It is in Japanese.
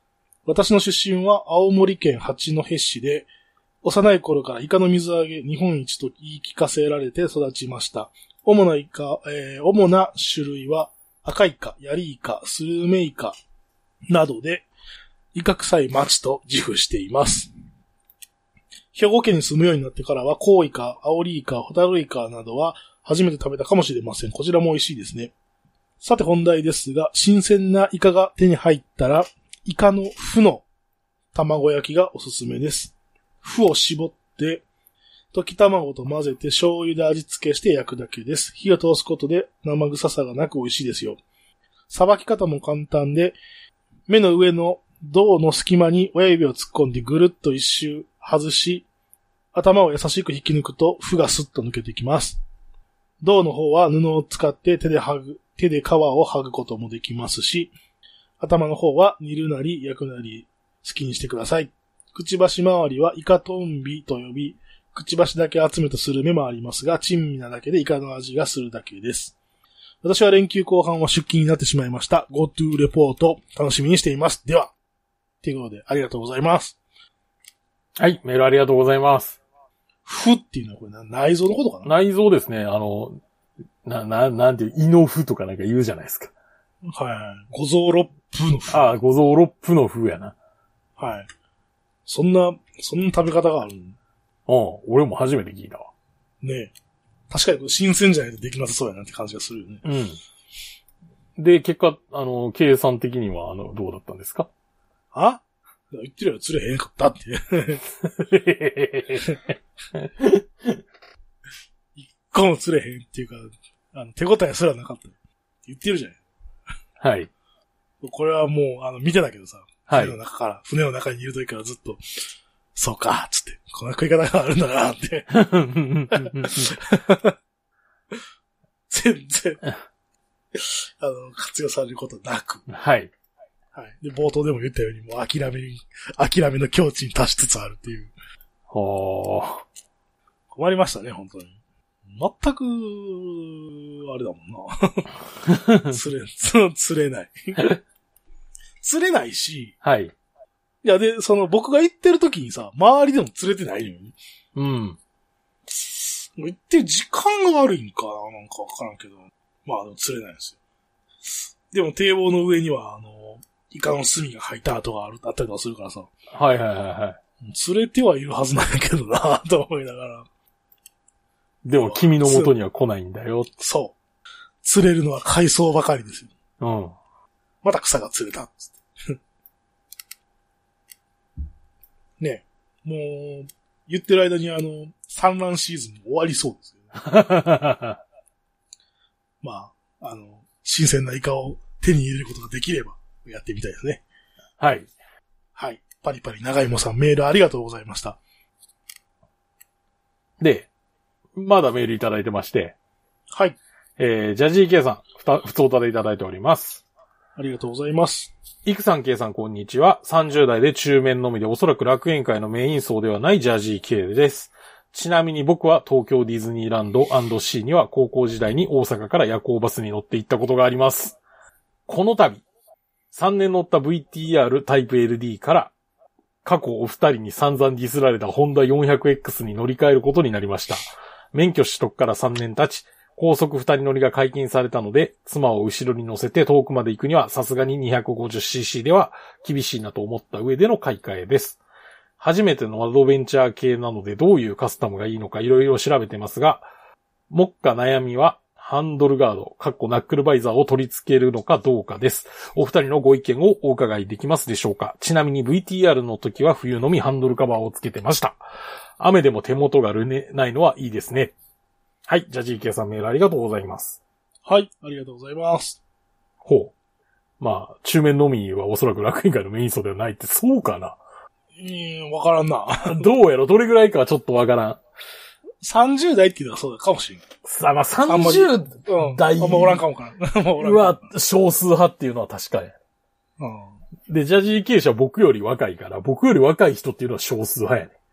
私の出身は青森県八戸市で、幼い頃からイカの水揚げ日本一と言い聞かせられて育ちました。主なイカ、えー主な種類は赤イカ、ヤリイカ、スルメイカなどで、イカ臭い町と自負しています。兵庫県に住むようになってからは、コウイカ、アオリイカ、ホタルイカなどは初めて食べたかもしれません。こちらも美味しいですね。さて本題ですが、新鮮なイカが手に入ったら、イカのフの卵焼きがおすすめです。フを絞って、溶き卵と混ぜて醤油で味付けして焼くだけです。火を通すことで生臭さがなく美味しいですよ。さばき方も簡単で、目の上の胴の隙間に親指を突っ込んでぐるっと一周外し、頭を優しく引き抜くと、負がスッと抜けてきます。胴の方は布を使って手で剥ぐ、手で皮を剥ぐこともできますし、頭の方は煮るなり焼くなり好きにしてください。くちばし周りはイカトンビと呼び、くちばしだけ集めたスルメもありますが、珍味なだけでイカの味がするだけです。私は連休後半は出勤になってしまいました。GoTo レポート楽しみにしています。では、ということでありがとうございます。はい、メールありがとうございます。ふっていうのはこれな内臓のことかな内臓ですね、あの、な、な、なんていう、胃の腑とかなんか言うじゃないですか。はい。五臓六腑の腑。ああ、五臓六腑の腑やな。はい。そんな、そんな食べ方があるうんん、俺も初めて聞いたわ。ね確かにこれ新鮮じゃないとできなさそうやなって感じがするよね。うん。で、結果、あの、計算的には、あの、どうだったんですかあ言ってるよ、釣れへんかったって。 この釣れへんっていうか、あの、手応えすらなかった。言ってるじゃない。はい。これはもう、あの、見てたけどさ。はい船。の中から、船の中にいる時からずっと、そうか、つって、こんな食い方があるんだなって。 全然、あの、活用されることなく。 はい。はい。で、冒頭でも言ったように、もう諦めに、諦めの境地に達しつつあるっていう。はあ。困りましたね、本当に。全く、あれだもん な。釣れ、 つ釣れない。 釣れないし、はい。いや、で、その僕が行ってる時にさ、周りでも釣れてないのよ。うん。もう行ってる時間が悪いんかな、なんかわからんけど。まあ、でも釣れないですよ。でも堤防の上には、あの、イカの炭が入った跡がある、あったりとかするからさ、はいはいはいは釣れてはいるはずなんやけどな、 と思いながら。い。でも、君の元には来ないんだよ。そう。釣れるのは海藻ばかりですよ。うん。 また草が釣れたっ つって。ねえもう、言ってる間にあの、産卵シーズンも終わりそうですよね。まあ、あの、新鮮なイカを手に入れることができれば、やってみたいですね。はい。はい。パリパリ長芋さん、メールありがとうございました。で、まだメールいただいてまして、はい。えー、ジャジー K さん、ふた、ふつおたでいただいております。ありがとうございます。いくさん、K さん、こんにちは。30代で中面のみで、おそらく楽園会のメイン層ではないジャジー K です。ちなみに僕は東京ディズニーランド &C には高校時代に大阪から夜行バスに乗って行ったことがあります。この度、3年乗った VTR タイプ LD から、過去お二人に散々ディスられたホンダ 400X に乗り換えることになりました。免許取得から3年経ち、高速二人乗りが解禁されたので、妻を後ろに乗せて遠くまで行くにはさすがに 250cc では厳しいなと思った上での買い替えです。初めてのアドベンチャー系なのでどういうカスタムがいいのかいろいろ調べてますが、目下悩みはハンドルガード、かっこナックルバイザーを取り付けるのかどうかです。お二人のご意見をお伺いできますでしょうかちなみに VTR の時は冬のみハンドルカバーをつけてました。雨でも手元がるね、ないのはいいですね。はい、ジャジーケさんメールありがとうございます。はい。ありがとうございます。ほう。まあ、中面のみはおそらく楽園会のメイン層ではないって、そうかな。 うーん、わからんな。 どうやろどれぐらいかはちょっとわからん。 30代っていうのはそうだかもしれん。さあ、まあ、あんまり30うん。大 あんまおらんかもわからん。あんまおらんかもは少数派っていうのは確かや。あで、ジャジー経営者は僕より若いから、僕より若い人っていうのは少数派やね。